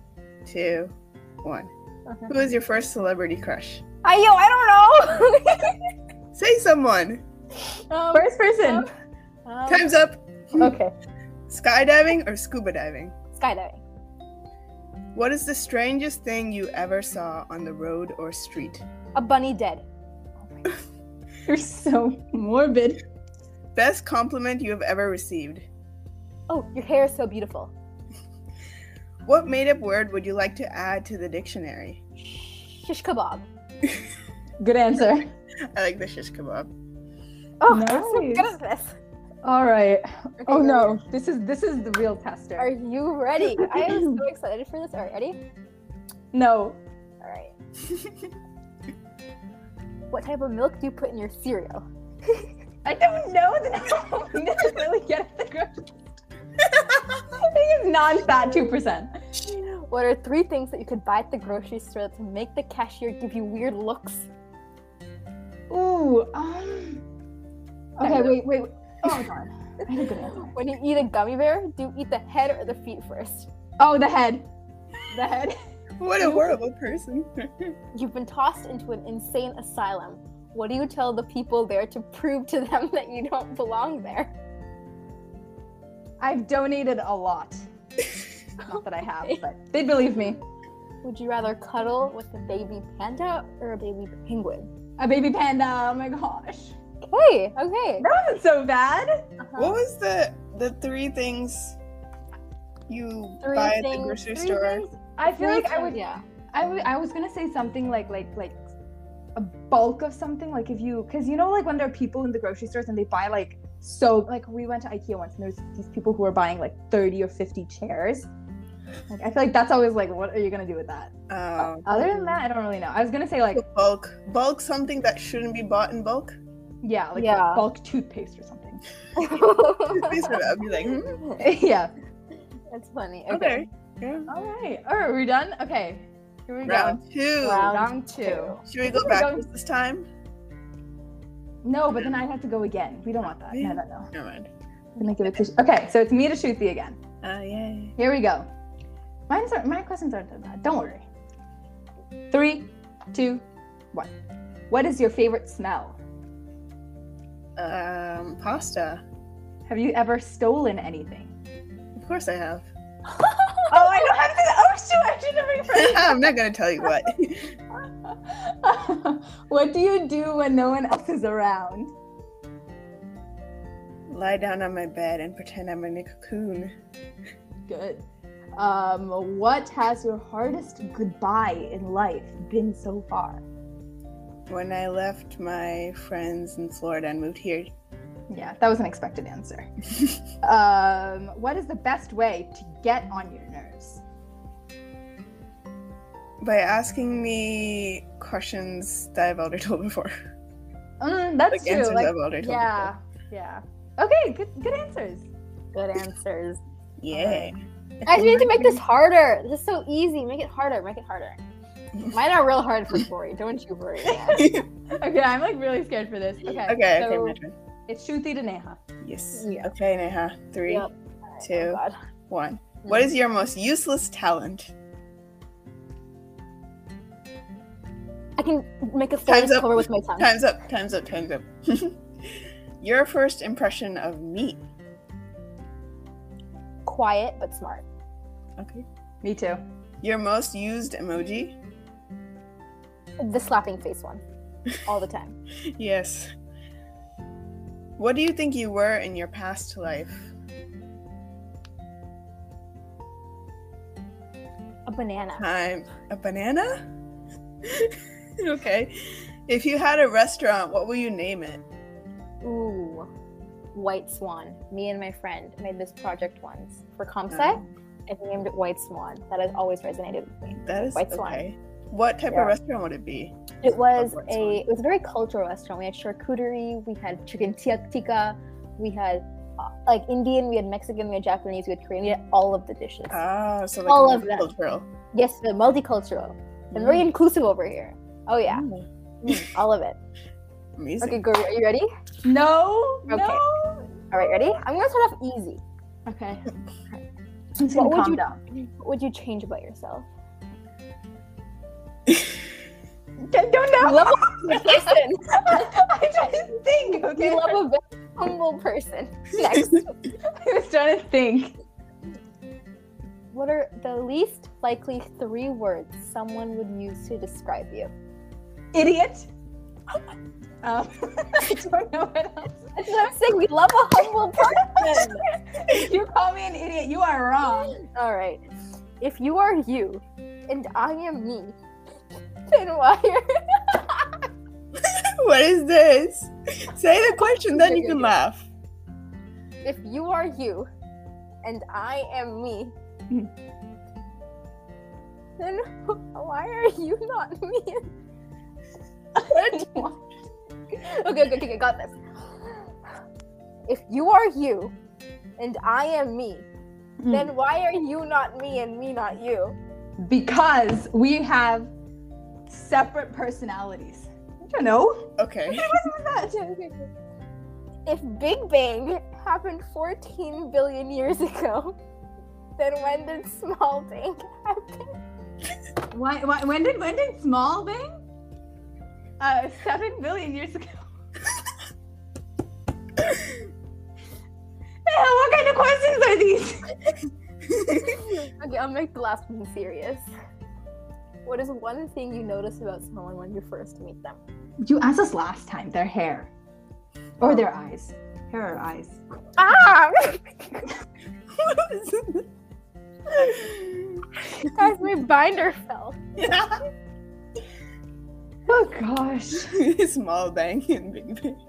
two, one. Uh, Okay. Who is your first celebrity crush? I yo, I Say someone. don't know. um, First person. um, Time's up. Okay. Skydiving or scuba diving? skydiving. What is the strangest thing you ever saw on the road or street? A bunny dead. You're so morbid. Best compliment you have ever received? Oh, your hair is so beautiful. What made up word would you like to add to the dictionary? Shish kebab. Good answer. I like the shish kebab. Oh, I'm so Nice. good at this. All right. Okay, Oh go. no. This is this is the real Are tester. you ready? I am so excited for this. All right, ready? No. All right. What type of milk do you put in your cereal? I don't know that I necessarily get at the grocery. I think it's non-fat two percent. What are three things that you could buy at the grocery store to make the cashier give you weird looks? Ooh. Um. Okay. Wait. Wait. wait. Oh god. I had a good answer. When you eat a gummy bear, do you eat the head or the feet first? Oh, the head. The head. What a horrible person. You've been tossed into an insane asylum. What do you tell the people there to prove to them that you don't belong there? I've donated a lot. Not that I have, but they believe me. Would you rather cuddle with a baby panda or a baby penguin? A baby panda. Oh my gosh. Okay, okay. That wasn't so bad. what was the the three things you Three buy at things. the grocery three store? things- I feel three like I things, would. Yeah. I w- I was gonna say something like like like a bulk of something like if you because you know like when there are people in the grocery stores and they buy like so like we went to IKEA once and there's these people who are buying like 30 or 50 chairs. Like I feel like that's always like what are you gonna do with that? Um, Uh, Other than that, I don't really know. I was gonna say like bulk. Bulk something that shouldn't be bought in bulk? yeah like Yeah. bulk toothpaste or something. Please, I'd be like, hmm, yeah. That's funny. Okay. okay. Yeah. All right. All right. Are we done? Okay. Here we Round two. Round two. Should we go We're backwards this time? go. No, but then I have to go again. We don't want that. No, no, no. Never mind. I'm gonna give it to. Okay, so it's me to shoot the again. Uh, yay. Here we go. Mine's are, my questions aren't that bad. Don't worry. Three, two, one. What is your favorite smell? Um, pasta. Have you ever stolen anything? Of course I have. Oh, I don't have to. Oh, shoot! I should have I'm not gonna tell you what. rephrased. what do you do when no one else is around? Lie down on my bed and pretend I'm in a cocoon. Good. Um, what has your hardest goodbye in life been so far? When I left my friends in Florida and moved here, Yeah, that was an expected answer. um, what is the best way to get on your nerves? by asking me questions that I've already told before. Mm, that's Like true. answers Like, I've already told yeah, yeah. Okay, good, good answers. Good answers. before. Yeah. I just need to make this harder. This is so easy. Make it harder. Make it harder. Mine are real hard for Corey. Don't you worry. Okay, I'm like really scared for this. Okay, Okay, okay, so my turn. it's Shruti to Neha. Yes. Yeah. Okay, Neha. Three, Yep. two, God. one. Mm. What is your most useless talent? I can make a Time's forest up. cover with my tongue. Time's up, time's up, time's up. your first impression of me. Quiet but smart. Okay. Me too. Your most used emoji? The slapping face one. All the time. Yes. What do you think you were in your past life? A banana. Time. A banana? okay. If you had a restaurant, what will you name it? Ooh. White Swan. Me and my friend made this project once for ComSci. Oh. I named it White Swan. That has always resonated with me. That is White Swan. okay. What type Yeah. of restaurant would it be? It was White Swan. a it was a very cultural restaurant. We had charcuterie, we had chicken tiak tikka, we had uh, like Indian, we had Mexican, we had Japanese, we had Korean, we had all of the dishes. Ah, so like All of them. multicultural. yes, the multicultural. And very inclusive over here. Oh yeah, Mm, Mm, all of it. Amazing. Okay, Guru, are you ready? No. Okay. No. All right, ready? I'm gonna start off easy. Okay. I'm just What gonna would calm you- down. What would you change about yourself? I don't You know. love a good person. I tried to think. Okay. You love a very humble person. Next, I was trying to think. what are the least likely three words someone would use to describe you? Idiot. Um, I don't know what else. That's what I'm saying. We love a humble person. If you call me an idiot, you are wrong. All right. If you are you and I am me, then why are What is this? Say the question, then you Okay, can okay. laugh. if you are you and I am me, Mm. then why are you not me? okay, okay, okay, got this. If you are you and I am me, then why are you not me and me not you? Because we have separate personalities. I don't know. Okay. If Big Bang happened 14 billion years ago, then when did Small Bang happen? Why, why, when did when did small thing? Uh, seven billion years ago. Yeah, what kind of questions are these? Okay, I'll make the last one serious. What is one thing you notice about someone when you first meet them? You asked us last time. Their hair, or their eyes. Hair or eyes. Ah! Guys, my binder fell. Oh gosh, Small bang and big bang.